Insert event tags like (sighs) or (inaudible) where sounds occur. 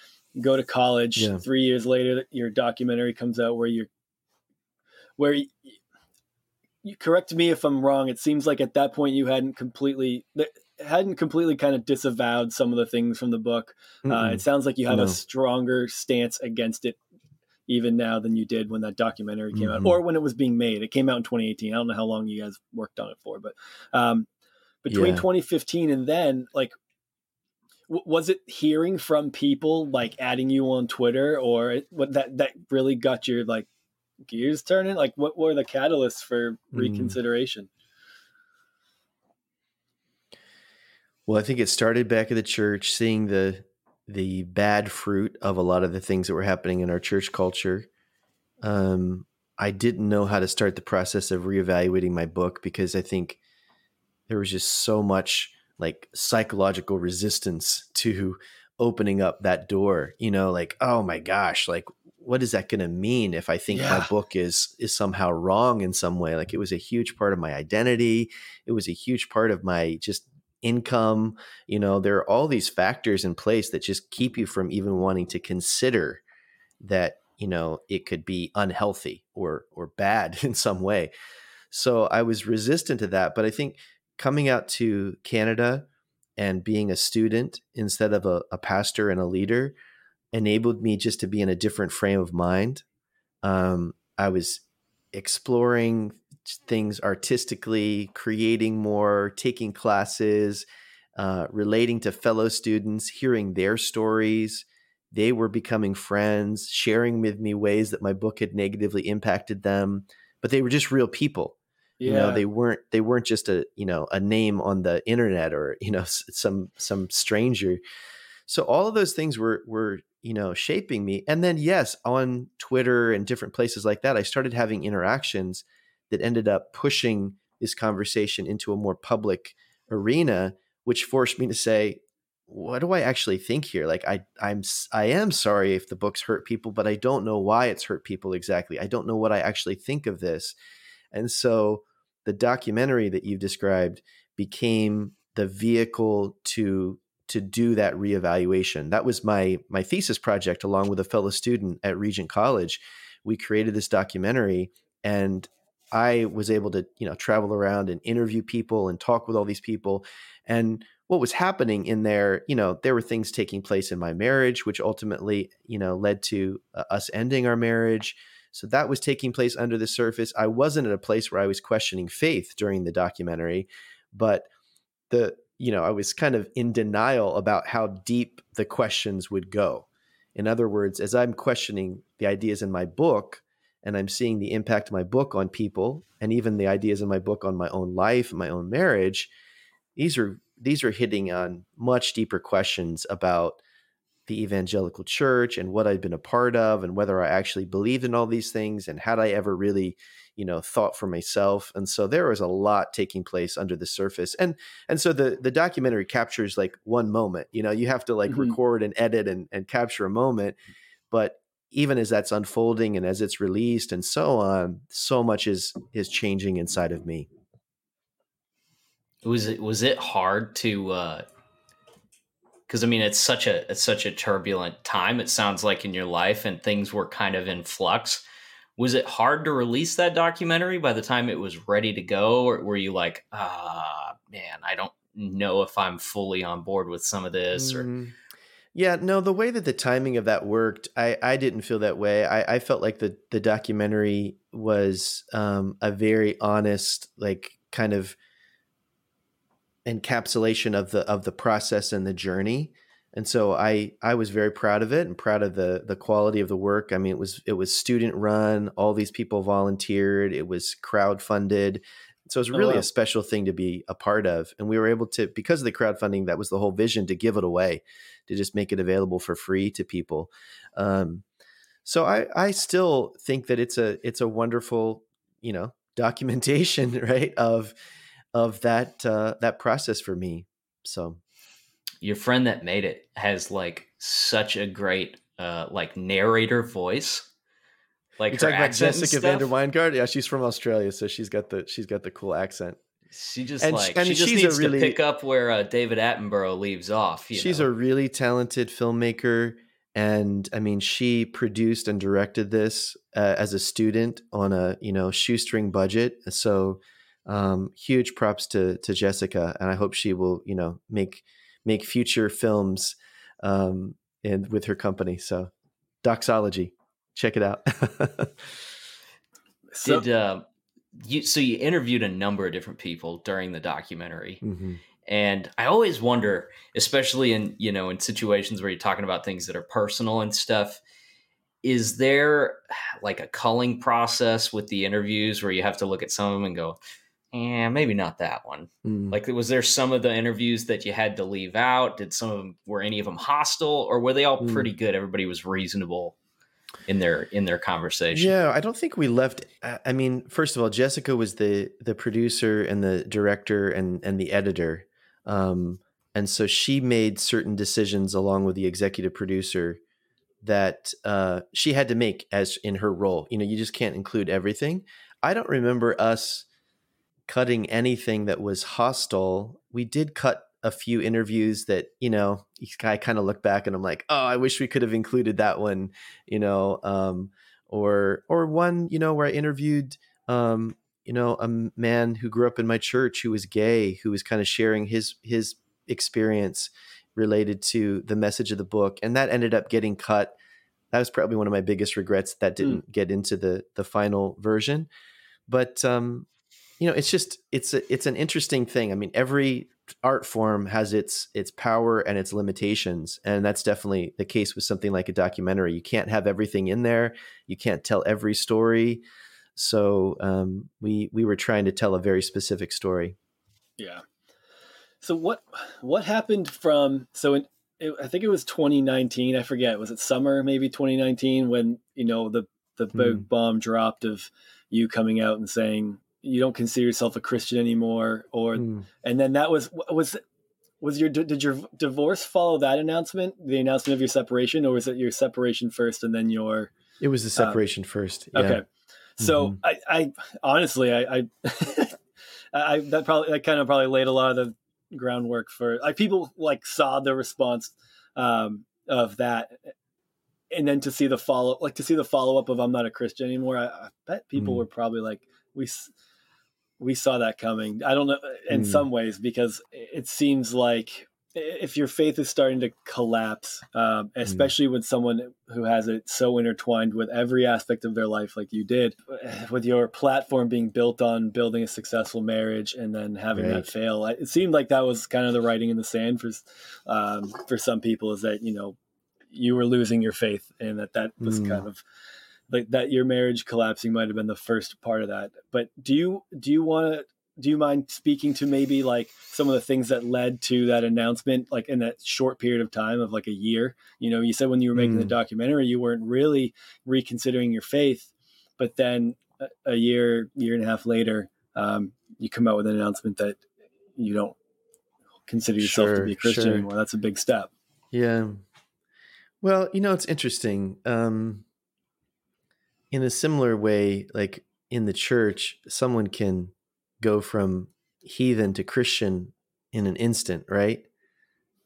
go to college, yeah. three years later, your documentary comes out where you're where you, you correct me if I'm wrong. It seems like at that point you hadn't completely hadn't completely kind of disavowed some of the things from the book. Uh, it sounds like you have no. a stronger stance against it even now than you did when that documentary came mm-hmm. out or when it was being made. It came out in 2018. I don't know how long you guys worked on it for, but um, between yeah. 2015 and then, like, was it hearing from people like adding you on Twitter or what that that really got your like gears turning? Like, what were the catalysts for mm. reconsideration? Well, I think it started back at the church, seeing the the bad fruit of a lot of the things that were happening in our church culture. Um, I didn't know how to start the process of reevaluating my book because I think there was just so much like psychological resistance to opening up that door. You know, like oh my gosh, like what is that going to mean if I think yeah. my book is is somehow wrong in some way? Like it was a huge part of my identity. It was a huge part of my just income you know there are all these factors in place that just keep you from even wanting to consider that you know it could be unhealthy or or bad (laughs) in some way so i was resistant to that but i think coming out to canada and being a student instead of a, a pastor and a leader enabled me just to be in a different frame of mind um, i was exploring things artistically, creating more, taking classes, uh, relating to fellow students, hearing their stories. They were becoming friends, sharing with me ways that my book had negatively impacted them, but they were just real people. Yeah. You know, they weren't they weren't just a you know a name on the internet or you know (laughs) some some stranger. So all of those things were were you know shaping me. And then yes, on Twitter and different places like that, I started having interactions that ended up pushing this conversation into a more public arena, which forced me to say, what do I actually think here? Like I I'm I am sorry if the books hurt people, but I don't know why it's hurt people exactly. I don't know what I actually think of this. And so the documentary that you've described became the vehicle to to do that reevaluation. That was my my thesis project along with a fellow student at Regent College. We created this documentary and I was able to, you know, travel around and interview people and talk with all these people. And what was happening in there, you know, there were things taking place in my marriage, which ultimately, you know, led to uh, us ending our marriage. So that was taking place under the surface. I wasn't at a place where I was questioning faith during the documentary, but the, you know, I was kind of in denial about how deep the questions would go. In other words, as I'm questioning the ideas in my book, and I'm seeing the impact of my book on people and even the ideas in my book on my own life, my own marriage, these are these are hitting on much deeper questions about the evangelical church and what I'd been a part of and whether I actually believed in all these things and had I ever really, you know, thought for myself. And so there was a lot taking place under the surface. And and so the the documentary captures like one moment. You know, you have to like mm-hmm. record and edit and, and capture a moment. But even as that's unfolding and as it's released and so on, so much is is changing inside of me. Was it was it hard to uh because I mean it's such a it's such a turbulent time it sounds like in your life and things were kind of in flux. Was it hard to release that documentary by the time it was ready to go, or were you like, ah, man, I don't know if I'm fully on board with some of this, or mm. Yeah, no, the way that the timing of that worked, I, I didn't feel that way. I, I felt like the the documentary was um, a very honest, like kind of encapsulation of the of the process and the journey. And so I I was very proud of it and proud of the the quality of the work. I mean, it was it was student run. All these people volunteered. It was crowd funded. So it was oh, really oh, wow. a special thing to be a part of. And we were able to, because of the crowdfunding, that was the whole vision to give it away, to just make it available for free to people. Um, so I, I still think that it's a it's a wonderful, you know, (laughs) documentation, right, of of that uh, that process for me. So your friend that made it has like such a great uh, like narrator voice. Like you talking about Jessica Van der Wyngaard? Yeah, she's from Australia, so she's got the she's got the cool accent. She just and like she, and she just needs really, to pick up where uh, David Attenborough leaves off. she's know? a really talented filmmaker, and I mean, she produced and directed this uh, as a student on a you know shoestring budget. So, um, huge props to to Jessica, and I hope she will you know make make future films um, and with her company. So, doxology, check it out. (laughs) so, Did uh, you? So you interviewed a number of different people during the documentary. Mm-hmm. And I always wonder, especially in you know in situations where you're talking about things that are personal and stuff, is there like a culling process with the interviews where you have to look at some of them and go, yeah, maybe not that one. Mm. Like, was there some of the interviews that you had to leave out? Did some of them were any of them hostile, or were they all mm. pretty good? Everybody was reasonable in their in their conversation. Yeah, I don't think we left. I mean, first of all, Jessica was the the producer and the director and and the editor, um, and so she made certain decisions along with the executive producer that uh, she had to make as in her role. You know, you just can't include everything. I don't remember us cutting anything that was hostile. We did cut a few interviews that, you know, I kind of look back and I'm like, oh, I wish we could have included that one, you know, um, or or one, you know, where I interviewed um, you know, a man who grew up in my church who was gay, who was kind of sharing his his experience related to the message of the book, and that ended up getting cut. That was probably one of my biggest regrets that hmm. didn't mm. get into the the final version. But um, you know it's just it's a, it's an interesting thing. I mean every art form has its its power and its limitations and that's definitely the case with something like a documentary. You can't have everything in there. You can't tell every story. So um, we we were trying to tell a very specific story. Yeah. So what what happened from so in it, i think it was 2019 i forget was it summer maybe 2019 when you know the the big mm. bomb dropped of you coming out and saying you don't consider yourself a Christian anymore, or mm. and then that was was was your did your divorce follow that announcement, the announcement of your separation, or was it your separation first and then your? It was the um, separation um, first. Yeah. Okay, so mm-hmm. I, I honestly I, I, (laughs) I that probably that kind of probably laid a lot of the groundwork for like people like saw the response um, of that and then to see the follow like to see the follow up of I'm not a Christian anymore. I, I bet people mm. were probably like we we saw that coming. I don't know in mm. some ways because it seems like if your faith is starting to collapse, um, hmm. especially mm. with someone who has it so intertwined with every aspect of their life, like you did, (sighs) with your platform being built on building a successful marriage and then having right. that fail, it seemed like that was kind of the writing in the sand for um, for some people. Is that you know you were losing your faith and that that was mm. kind of like that your marriage collapsing might have been the first part of that. But do you do you want to do you mind speaking to maybe like some of the things that led to that announcement like in that short period of time of like a year you know you said when you were making mm. the documentary you weren't really reconsidering your faith but then a, year year and a half later um, you come out with an announcement that you don't consider yourself sure, to be a christian sure. anymore that's a big step yeah well you know it's interesting um, in a similar way, like in the church, someone can go from heathen to Christian in an instant, right?